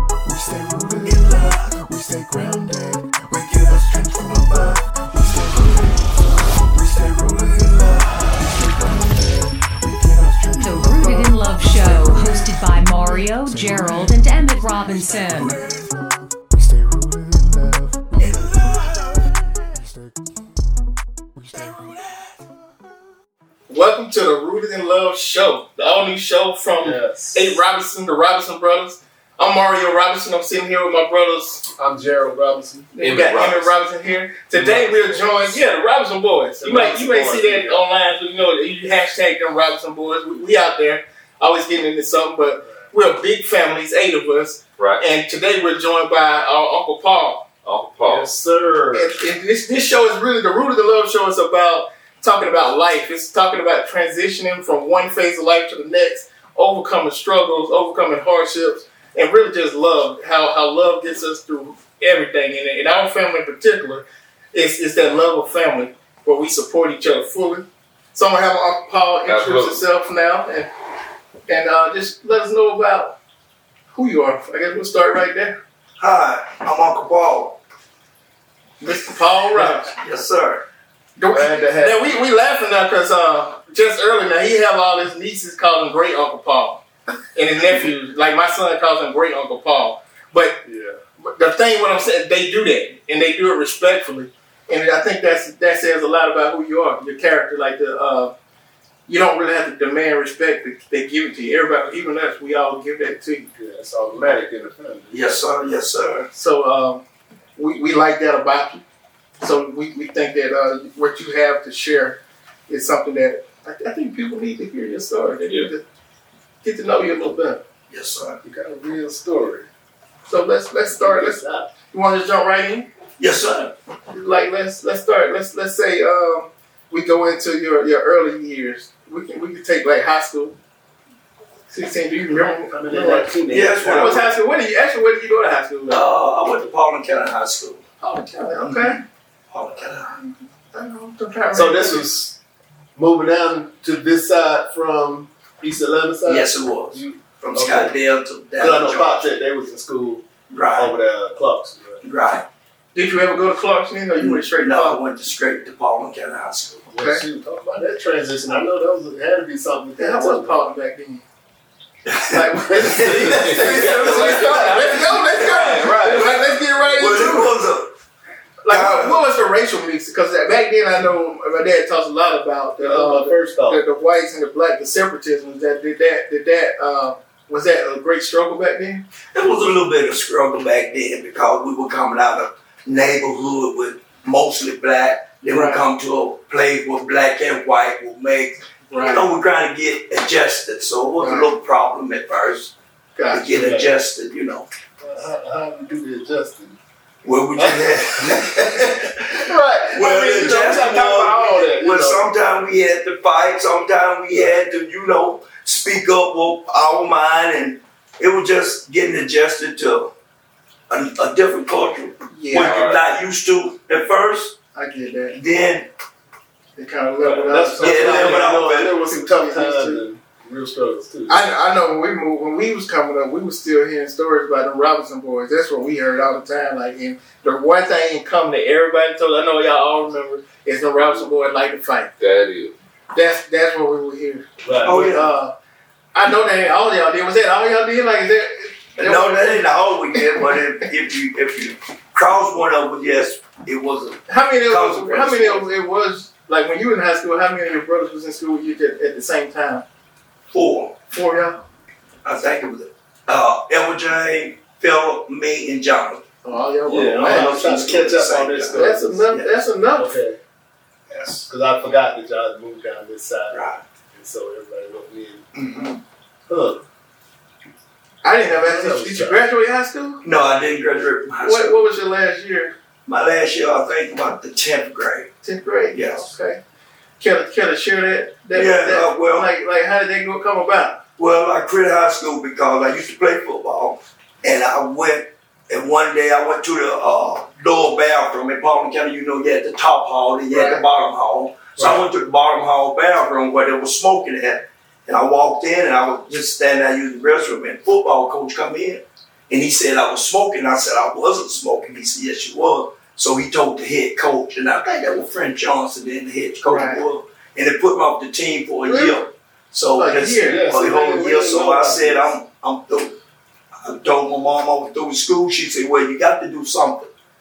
we stay rooted in love, we stay grounded, we get our strength from above. We stay rooted, we stay rooted in love, we stay grounded, we get our strength The from above. Rooted in Love Show, hosted by Mario, Gerald, and Emmett Robinson. We stay rooted in love, in love. We stay, we stay rooted. Welcome to the Rooted in Love show, the all new show from Yes. Abe Robinson, the Robinson Brothers. I'm Mario Robinson. I'm sitting here with my brothers. I'm Gerald Robinson. we got Emmett Robinson here. Today we're joined, yeah, the Robinson Boys. The you might Robinson you may Boys, see that yeah. online, so you know that you hashtag them Robinson Boys. We, we out there, always getting into something, but we're a big family. It's eight of us, Right. and today we're joined by our Uncle Paul. Uncle Paul. Yes, sir. And, and this, this show is really the root of the love show is about talking about life. It's talking about transitioning from one phase of life to the next, overcoming struggles, overcoming hardships, and really just love. How how love gets us through everything. And in our family in particular, it's, it's that love of family where we support each other fully. So I'm gonna have Uncle Paul introduce Absolutely. himself now and and uh, just let us know about who you are. I guess we'll start right there. Hi, I'm Uncle Paul. Mr. Paul Rogers. Yes, sir. Don't- Glad to have Now we we laughing now because uh, just earlier now he have all his nieces calling Great Uncle Paul and his nephews. Like my son calls him Great Uncle Paul. But, Yeah. but the thing what I'm saying, they do that and they do it respectfully. And I think that's that says a lot about who you are, your character. Like the uh, you don't really have to demand respect; they, they give it to you. Everybody, even us, we all give that to you. Yeah, it's automatic in the family. Yes, sir. Yes, sir. So um, we, we like that about you. So we, we think that uh, what you have to share is something that I, I think people need to hear your story. They need to get to know you a little better. Yes, sir. You got a real story. So let's let's start. Let's uh, you want to jump right in? Yes, sir. Like let's let's start. Let's let's say um, we go into your, your early years. We can we can take like high school. Sixteen. Do you remember? remember like, Yes, what when I was was, high school? What did you actually? What did you go to high school? With? uh, I went to Paul and Cannon High School. Oh, okay. okay. Paul and Cannon High. I don't know. I'm trying to So remember. this was moving down to this side from East Atlanta side? Yes, it was. Mm-hmm. You- From Okay. Scottsdale to Because I know down Pop said they was in school Right. over there at Clarkson. Right? Right. Did you ever go to Clarkson or Oh, you went straight to No, I Clarkson? went to straight to Paul and Cannon High School. Well, shoot, talk about that transition. I know that was, had to be something. Yeah, I was Paul back then. Like, let's go, let's go. Right, right. Like, let's get right Well, it into it. was Like, what- what was the racial mix? Because back then, I know my dad talks a lot about the, That was uh, my first thought. the, the whites and the black, the separatism. That did that did that uh, was that a great struggle back then? a, it was a little bit of a struggle back then because we were coming out of neighborhood with mostly black. Then Right. we come to a place where black and white will make. You know, we're trying to get adjusted, so it was Right. a little problem at first. to Gotcha. get Yeah. adjusted, you know. How, how you do the adjusting? Where we just had, Right. Well, I mean, you know, just talking about all that. you well, know. sometimes we had to fight, sometimes we had to, you know, speak up with our mind, and it was just getting adjusted to a, a different culture Yeah, where you're not used to at first. I get that. Then, They kind of leveled up. That's Yeah, that's yeah, but I- what I know. There was some tough times and real struggles too. I, I know when we moved, when we was coming up, we was still hearing stories about the Robinson boys. That's what we heard all the time. Like, and the one thing in common that everybody told, I know y'all all remember, is the Robinson boys like to fight. That is. That's that's what we would hear. Right. Oh, yeah. Uh, I know that ain't all y'all did. Was that all y'all did? Like, is that? no, that ain't all we did, but if, if you if you cross one over, yes, it was a How many? Of, us- College how many? Of, it was like when you were in high school. How many of your brothers was in school with you at, at the same time? four. Four of y'all? I think it was uh, Edward Jane, Phil, me, and Jonathan. Oh, all y'all. were- Yeah, Wow. I'm trying to catch up on this That's stuff. enough. That's enough. Okay. Yes. Because I forgot that y'all had moved down this side, Right. and so everybody looked me in. hmm Mm-hmm. Huh. I didn't have access. Did you graduate high school? No, I didn't graduate from high What, school. what was your last year? My last year, I think, about the tenth grade. Tenth grade. Yes. Okay. Can can I share that? that Yeah, that- uh, well- like like how did that go come about? Well, I quit high school because I used to play football, and I went And one day I went to the uh, lower bathroom in Palm County. You know, you had the top hall and you had the Right. bottom hall. So I went to the bottom hall bathroom where they was smoking at. And I walked in and I was just standing there using the restroom. And football coach come in and he said I was smoking. I said I wasn't smoking. He said, yes, you was. So he told the head coach. And I think that was Frank Johnson then the head coach. Right. was. And they put him off the team for a Really? year. So Like a that's- year, yeah, for the so whole they- they year. didn't So know I about said, this. I'm, I'm through. I told my mom I was through with school. She said, well, you got to do something.